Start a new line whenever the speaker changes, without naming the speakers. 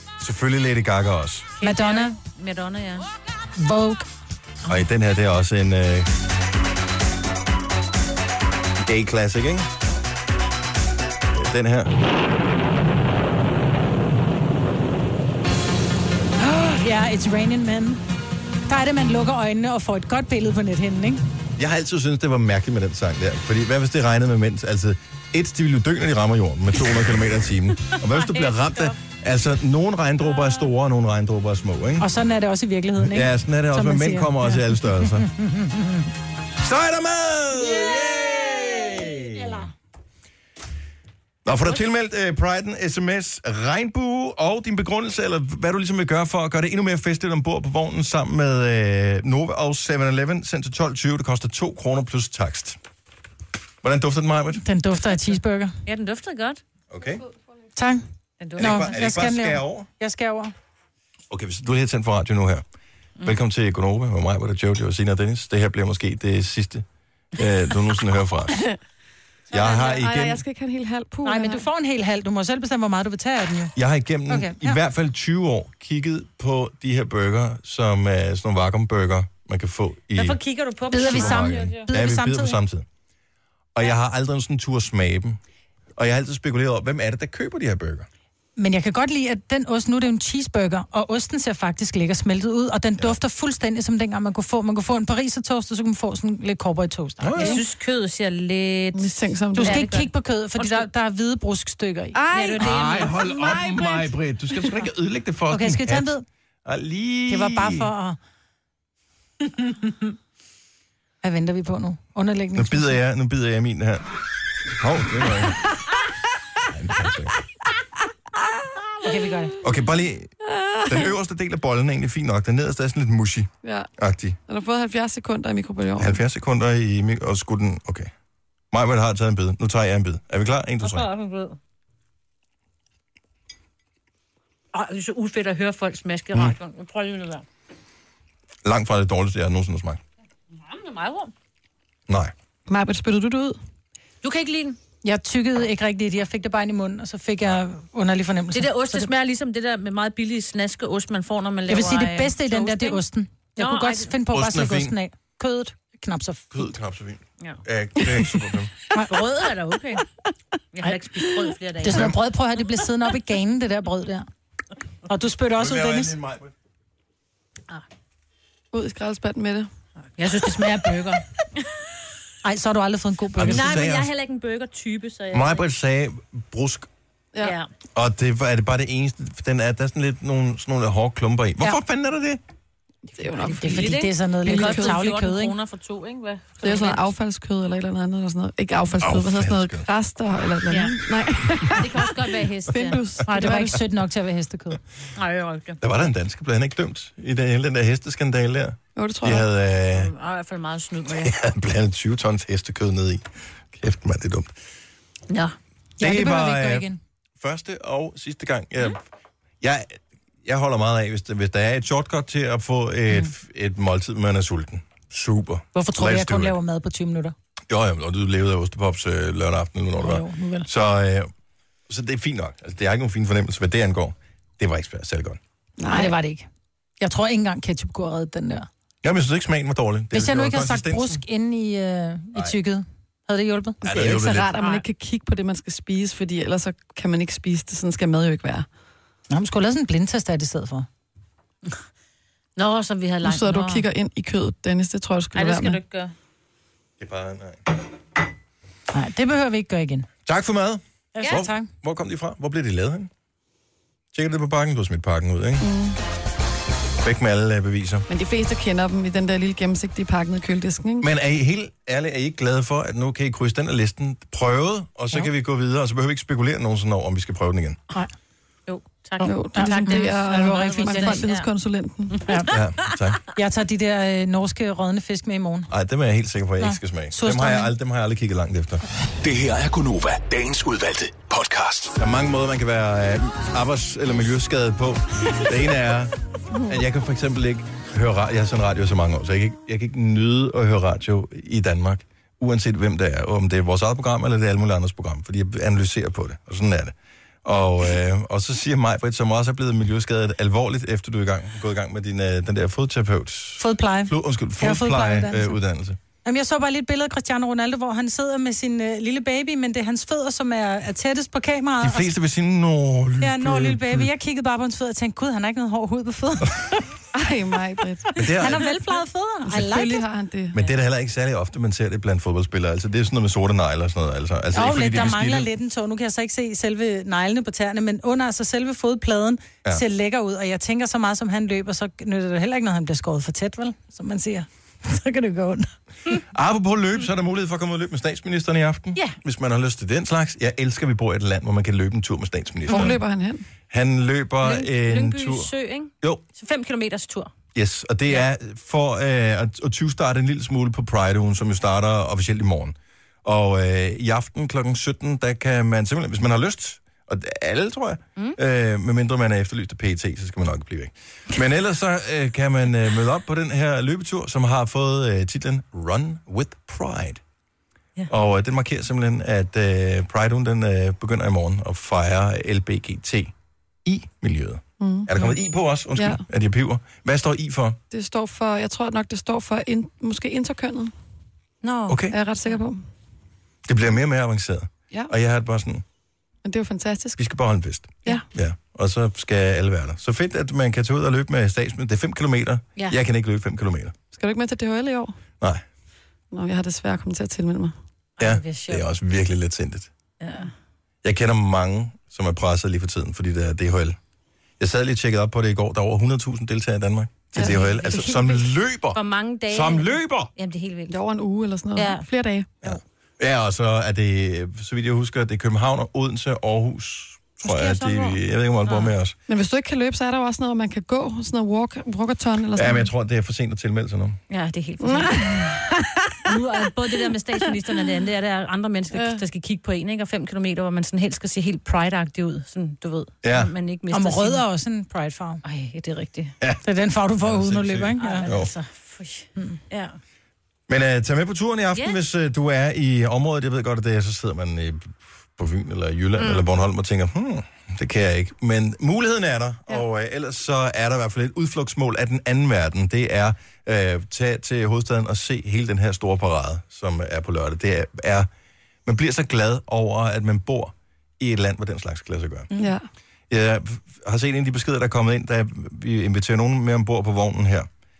selvfølgelig Lady Gaga også.
Madonna,
Madonna, ja.
Vogue.
Og i den her, det er også en øh, gay classic, ikke? Den her.
Ja, It's Raining Men. Der er det, man lukker øjnene og får et godt billede på nethinden, ikke?
Jeg har altid syntes, det var mærkeligt med den sang der. Fordi hvad hvis det regnede med mens? Altså, et, de ville jo dø, når de rammer jorden med 200 km i timen. Og hvad hvis du bliver ramt af... Altså, nogle regndråber er store, og nogle regndråber er små, ikke?
Og sådan er det også i virkeligheden, ikke?
Ja, sådan er det også,
Som
men
man
mænd
siger.
kommer også i alle størrelser. Så er der med! Yay! Nå, får du tilmeldt uh, Pride'en, sms, regnbue og din begrundelse, eller hvad du ligesom vil gøre for at gøre det endnu mere festligt ombord på vognen sammen med uh, Nova og 7-Eleven, sendt til 12.20. Det koster 2 kroner plus takst. Hvordan dufter den, Maja?
Den dufter af cheeseburger.
Ja, den duftede godt.
Okay.
Tak.
Den
Er det
duftede
ikke
Nå,
bare, er det
jeg
ikke
skal
bare
den
skære
lave.
over?
Jeg skal over.
Okay, hvis du lige har tændt for radio nu her. Mm. Velkommen til Gonova med mig, hvor der Jojo og Sina og Dennis. Det her bliver måske det sidste, øh, du nogensinde hører fra os. Jeg har
Ej, nej,
igen...
jeg skal ikke have en hel halv puh.
Nej, men du får en hel halv. Du må selv bestemme, hvor meget du vil tage af den, jo.
Jeg har igennem okay,
Okay,
ja. i
ja.
hvert fald 20 år kigget på de her burger, som er sådan nogle vakuumburger, man kan få i
Hvorfor kigger du på dem?
Bider vi sammen?
supermarkedet.
Bider
ja,
vi
vi bider på
samtidig?
samtidig. Og jeg har aldrig sådan en tur at smage dem. Og jeg har altid spekuleret over, hvem er det, der køber de her burger?
Men jeg kan godt lide, at den ost, nu er det jo en cheeseburger, og osten ser faktisk lækker smeltet ud, og den ja. dufter fuldstændig som dengang, man kunne få. Man kunne få en pariser toast, og så kunne man få sådan lidt cowboy toast.
Nå,
Jeg synes, kødet ser lidt...
Mistænksom.
Du skal
Ja,
ikke
det gør
kigge på kødet, fordi der, der er hvide bruskstykker i.
Ej,
Ja, det er det.
Ej, hold op, mig, Britt. Du skal sgu da ikke ødelægge det for
Okay,
din
skal vi tage en
hat.
bid?
Og lige...
Det var bare for at... Hvad venter vi på nu?
Nu
Underlægning.
bider jeg, nu bider jeg min her. Hov, det var ikke. Nej, det passer ikke.
Okay, vi gør det.
Okay, bare lige... Den øverste del af bollen er egentlig fin nok. Den nederste er sådan lidt mushy-agtig.
Ja. Den har fået 70 sekunder i mikrobølgeovnen.
70 sekunder i... mik- Og skulle den... Okay. Majbert har taget en bid. Nu tager jeg en bid. Er vi klar? 1, 2, 3.
Ej, det er så ufedt at høre folk smaske i radioen. Jeg prøver Mm. lige at lade være.
Langt fra det dårligste, jeg har nogensinde smagt.
Jamen, det er meget rum.
Nej.
Marbet, spyttede du det ud?
Du kan ikke lide den.
Jeg tykkede ikke rigtigt. Jeg fik det bare ind i munden, og så fik jeg underlig fornemmelse.
Det der ost, det smager ligesom det der med meget billige snaskeost, man får, når man laver
Jeg vil sige, det
øh,
bedste i den der,
toast,
det er
ikke?
osten. Jeg
Nå,
kunne
ej,
godt
det-
finde på at bare
Osten er
slikke
fin.
osten af. Kødet. knap så
Kød,
fint.
knap så fint.
Ja.
Ja, det er ikke super problem.
Brød er da okay. Jeg har ikke spist brød i flere dage.
Det er sådan noget brød, prøv at høre, det bliver siddende op i ganen, det der brød der. Og du spytter også ud, Dennis.
Ud i skraldespanden med det.
Jeg synes, det smager af burger.
Ej, så har du aldrig fået en god burger.
Jamen,
Nej, men
sagde
jeg er
også-
heller ikke en burger-type, så jeg...
Majbrit sagde brusk,
Ja.
og det var, er det bare det eneste. Den er, der er sådan lidt nogle, sådan nogle hårde klumper i. Hvorfor fanden er der det?
Det er jo nok
Det er
fordi,
fordi, det er sådan noget lidt
Det
kød,
kostede
tavlig
14
kød, ikke?
kroner for to, ikke? Hvad?
det er jo sådan noget affaldskød eller et eller andet eller sådan noget. Ikke affaldskød, hvad hedder sådan noget? Rester eller et eller andet. Nej,
Det kan også godt være hest. Ja.
Findus.
Nej, det var ikke sødt nok til at være hestekød.
Nej, jeg var ikke.
Der var der en dansker, blev han ikke dømt i den, hele den der hesteskandale der.
Jo, det tror
De
jeg.
havde øh,
Jeg var i hvert fald meget snyd med det.
han blandet 20 tons hestekød ned i. Kæft, mand, det er dumt.
Nå.
Ja, det behøver vi
var,
ikke gøre
øh,
igen.
første og sidste gang. Jeg,
Mhm.
mm. jeg, jeg holder meget af, hvis, der- hvis der er et shortcut til at få et,
Mhm.
mm. et måltid, man er sulten. Super.
Hvorfor tror du,
Let's
jeg
do
kun
it.
laver mad på 20 minutter?
Jo, jo, og du levede af Ostepops øh, lørdag aften, eller hvornår det
Jo,
var.
nu vel.
Så, øh, så det er fint nok. Altså, det er ikke nogen fin fornemmelse, hvad det angår. Det var ikke svært, særlig godt.
Nej, det var det ikke. Jeg tror ikke engang ketchup kunne have reddet den der.
Jamen, jeg synes ikke, smagen var dårlig. Det,
Hvis jeg nu
det var
ikke havde sagt brusk
konsistensen.
inde i, øh, i tykket, havde det hjulpet?
Ja,
Det er jo ikke så
lidt.
rart, at man ikke kan kigge på det, man skal spise, fordi ellers så kan man ikke spise det. Sådan skal mad jo ikke være.
Nå, man skulle have lavet sådan en blindtest af det i stedet for.
Nå, som vi havde
Nu
langt.
sidder du og
Nå.
kigger ind i kødet, Dennis. Det tror jeg, du skal
Nej, det skal du
lade være med.
ikke gøre.
Det er bare, nej.
Nej, det behøver vi ikke gøre igen.
Tak for mad.
Ja,
hvor,
tak.
Hvor kom de fra? Hvor blev de lavet hen? Tjekker det på pakken? Du har smidt pakken ud, ikke? Mm. Væk med alle øh, beviser.
Men de fleste kender dem i den der lille gennemsigtige pakke ned i køledisken, ikke?
Men er I helt ærlige, er I ikke glade for, at nu kan I krydse den af listen prøvet, og så ja. kan vi gå videre, og så behøver vi ikke spekulere nogensinde over, om vi skal prøve den igen.
Nej.
Jo, tak.
Jo, det
Ja,
er ligesom
tak,
det,
Dennis.
og
Ja, det var rigtig fint, Dennis.
mangfoldighedskonsulenten.
Ja, tak.
Jeg tager de der øh, norske rådne fisk med i morgen.
Ej, dem er jeg helt sikker på, at jeg ikke skal smage. Dem har jeg,
Surstrømning.
aldrig, dem har jeg aldrig kigget langt efter.
Det her er Gunova, dagens udvalgte podcast.
Der er mange måder, man kan være øh, arbejds- eller miljøskadet på. Det ene er, at jeg kan for eksempel ikke høre radio. Jeg har sendt radio i så mange år, så jeg kan, ikke, jeg kan ikke nyde at høre radio i Danmark, uanset hvem det er. Om det er vores eget program, eller det er alle mulige andres program, fordi jeg analyserer på det, og sådan er det. Og, øh, og så siger mig, Britt, som også er blevet miljøskadet alvorligt, efter du er i gang, gået i gang med din, øh, den der fodterapeut...
Fodpleje.
Flo, undskyld,
Ja,
fodplejeuddannelse.
fodplejeuddannelse.
Øh, uddannelse.
Jamen, jeg så bare lige et billede af Cristiano Ronaldo, hvor han sidder med sin øh, lille baby, men det er hans fødder, som er, er tættest på kameraet.
De
og-
fleste vil sige, nå, lille
Ja, når lille
baby."
baby. Jeg kiggede bare på hans fødder og tænkte, gud, han har ikke noget hård hud på fødderne.
Ej, mig, Britt.
Men det er-
Han har velplejede fødder. I like
Selvfølgelig
it.
har han det.
Men det er da heller ikke særlig ofte, man ser det blandt fodboldspillere. Altså, det er sådan noget med sorte negler og sådan noget. Altså, altså,
Jo,
fordi
lidt,
de
der
vil
mangler
snille.
lidt en tog. Nu kan jeg så ikke se selve neglene på tæerne, men under altså selve fodpladen
Ja.
ja. ser lækker ud. Og jeg tænker så meget, som han løber, så nytter det heller ikke, når han bliver skåret for tæt, vel? Som man siger. Så kan det gå under.
Apropos løb, så er der mulighed for at komme ud og løbe med statsministeren i aften.
Ja.
Hvis man har lyst til den slags. Jeg elsker, at vi bor i et land, hvor man kan løbe en tur med
Hvor
statsministeren.
løber han hen?
Han løber en
Lyngby
tur.
Sø, ikke?
Jo,
Så 5 kilometers tur.
yes. Og det er for øh, at- at 20 starte en lille smule på Pride-ugen, som jo starter officielt i morgen. Og øh, i aften kl. 17, der kan man simpelthen, hvis man har lyst, og det er alle, tror jeg, mm. øh, medmindre man er efterlyst af PET, så skal man nok ikke blive væk. Men ellers så øh, kan man øh, møde op på den her løbetur, som har fået øh, titlen Run with Pride.
Ja.
Og øh, den markerer simpelthen, at øh, Pride den øh, begynder i morgen at fejre LBGT i miljøet. Mm. Er der kommet I på os? Undskyld,
Ja.
at jeg piver. Hvad står I for?
Det står for, jeg tror nok, det står for in, måske interkønnet,
Nå, okay.
Okay,
er jeg ret sikker på.
det bliver mere og mere avanceret.
Ja,
Og jeg har det bare sådan,
men det er jo fantastisk.
vi skal bare holde en fest.
Ja.
Ja, og så skal alle være der. Så fedt, at man kan tage ud og løbe med statsminister. Det er 5 km. Ja.
Ja.
Jeg kan ikke løbe 5 km.
Skal du ikke med til DHL i år?
Nej,
Nå, jeg har desværre kommet til at tilmelde mig.
ja,
bliver
det
sjovt.
er også virkelig lidt sindigt.
Ja.
Jeg kender mange, som er presset lige for tiden, fordi det er DHL. Jeg sad lige og tjekkede op på det i går. Der er over 100.000 deltagere i Danmark til
Ja.
DHL. Altså, som
Hvor
løber.
mange dage...
Som løber!
Jamen, det er helt vildt.
Det er over en uge eller sådan noget.
Ja.
Flere dage.
Ja, og så er det, så vidt jeg husker, det er København og Odense Aarhus. Tror
Måske
jeg,
også
det, jeg
Aalborg.
ved ikke, om Aalborg er med os.
Men hvis du ikke kan løbe, så er der jo også noget, man kan gå. Sådan noget walk, walkathon
Ja,
eller sådan
men jeg
noget.
tror, det er for sent at tilmelde sig nu.
Ja, det er helt forfærdeligt. nu er både det der med statsministeren og det andet, det er, at der er andre mennesker, der skal kigge på en, ikke? Og 5 kilometer, hvor man sådan helst skal se helt pride ud, sådan, du ved.
Ja.
Så Man ikke mister
Om rød
sin-
er også en pride farve.
Ej, ja, det er rigtigt.
Det er den farve, du får
Ja,
uden at
sindssygt.
løbe, ikke? Ja.
Jo.
Altså, fy. Ja.
Men uh, tag med på turen i aften, yeah.
Ja.
hvis uh, du er i området. Jeg ved godt, at det er, så sidder man uh, på Fyn eller Jylland mm. eller Bornholm og tænker, hmm, det kan jeg ikke. Men muligheden er der, ja.
Ja.
og øh, ellers så er der i hvert fald et udflugtsmål af den anden verden. Det er øh, tag til hovedstaden og se hele den her store parade, som er på lørdag. Det er, er man bliver så glad over, at man bor i et land, hvor den slags kan lade sig gøre.
Ja.
Jeg har set en af de beskeder, der er kommet ind, da vi inviterer nogen med ombord på vognen her.